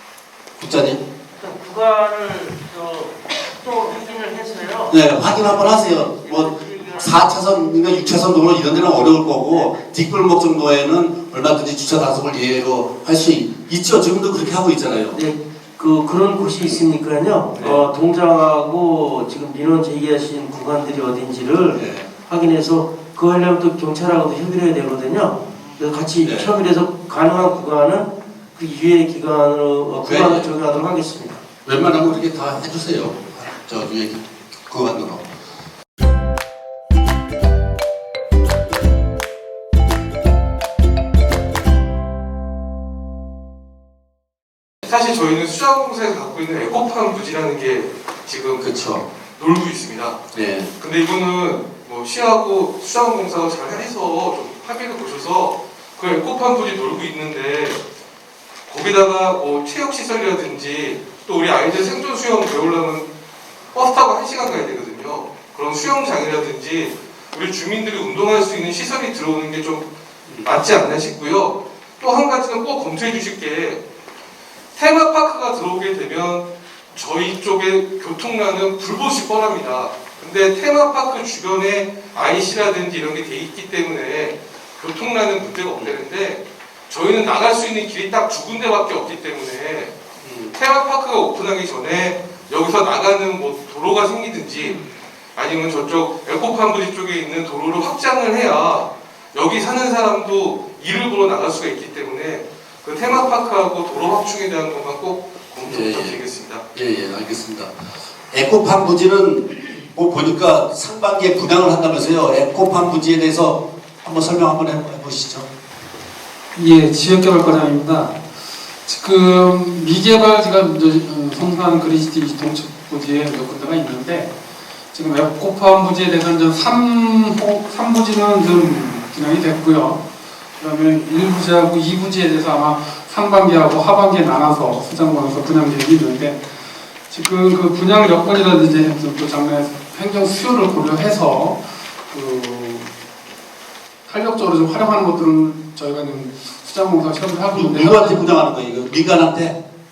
국장님? 일단 구간을 저, 또 확인을 해서요. 네, 확인 한번 하세요. 뭐 얘기를 4차선이나 6차선 도로 이런 데는 어려울 거고 뒷골목 정도에는 얼마든지 주차 단속을 예외로 할 수 있죠. 지금도 그렇게 하고 있잖아요. 네, 그 그런 곳이 있으니까요. 네. 어, 동장하고 지금 민원 제기하신 구간들이 어딘지를 네. 확인해서 그 하려면 또 경찰하고도 협의를 해야 되거든요. 그래서 같이 네. 협의를 해서 가능한 구간은 그 유예 기간으로 어, 구간을 네. 적용하도록 하겠습니다. 웬만하면 그렇게 다 해주세요. 저 위에 그만으로. 사실 저희는 수자공사에서 갖고 있는 에코팜 부지라는 게 지금 그렇죠. 놀고 있습니다. 네. 근데 이거는 뭐 시하고 수자공사가 잘 해서 좀 합의를 보셔서 그 부지 놀고 있는데 거기다가 뭐 체육 시설이라든지 또 우리 아이들 생존 수영 배우려면 버스 타고 한 시간 가야 되거든요. 그런 수영장이라든지 우리 주민들이 운동할 수 있는 시설이 들어오는 게 좀 맞지 않나 싶고요. 또 한 가지는 꼭 검토해 주실 게 테마파크가 들어오게 되면 저희 쪽에 교통량은 불보시 뻔합니다. 근데 테마파크 주변에 IC라든지 이런 게 돼 있기 때문에 교통량은 문제가 없다는데 저희는 나갈 수 있는 길이 딱 두 군데밖에 없기 때문에 음, 테마파크가 오픈하기 전에 여기서 나가는 뭐 도로가 생기든지 아니면 저쪽 에코팜 부지 쪽에 있는 도로를 확장을 해야 여기 사는 사람도 일을 보러 나갈 수가 있기 때문에 그 테마파크하고 도로 확충에 대한 것만 꼭 검토 예, 예. 부탁드리겠습니다. 예, 예, 알겠습니다. 에코팜 부지는 뭐 보니까 상반기에 분양을 한다면서요. 에코팜 부지에 대해서 한번 설명 한번 해- 해보시죠. 예, 지역개발과장입니다. 지금 미개발 이제 어, 성산 그린시티 동쪽 부지에 몇 군데가 있는데 지금 에코팜 부지에 대해서는 좀 3호, 3부지는 좀 분양이 됐고요. 그다음에 1부지하고 2부지에 대해서 아마 상반기하고 하반기에 나눠서 수장관에서 분양 계획이 있는데 지금 그 분양 여건이라든지 또 장래 행정 수요를 고려해서 그 탄력적으로 좀 활용하는 것들은 저희가 좀 수장공사 협의를 하고 누- 있는데 누구한테 분양하는 거예요? 이거 민간한테?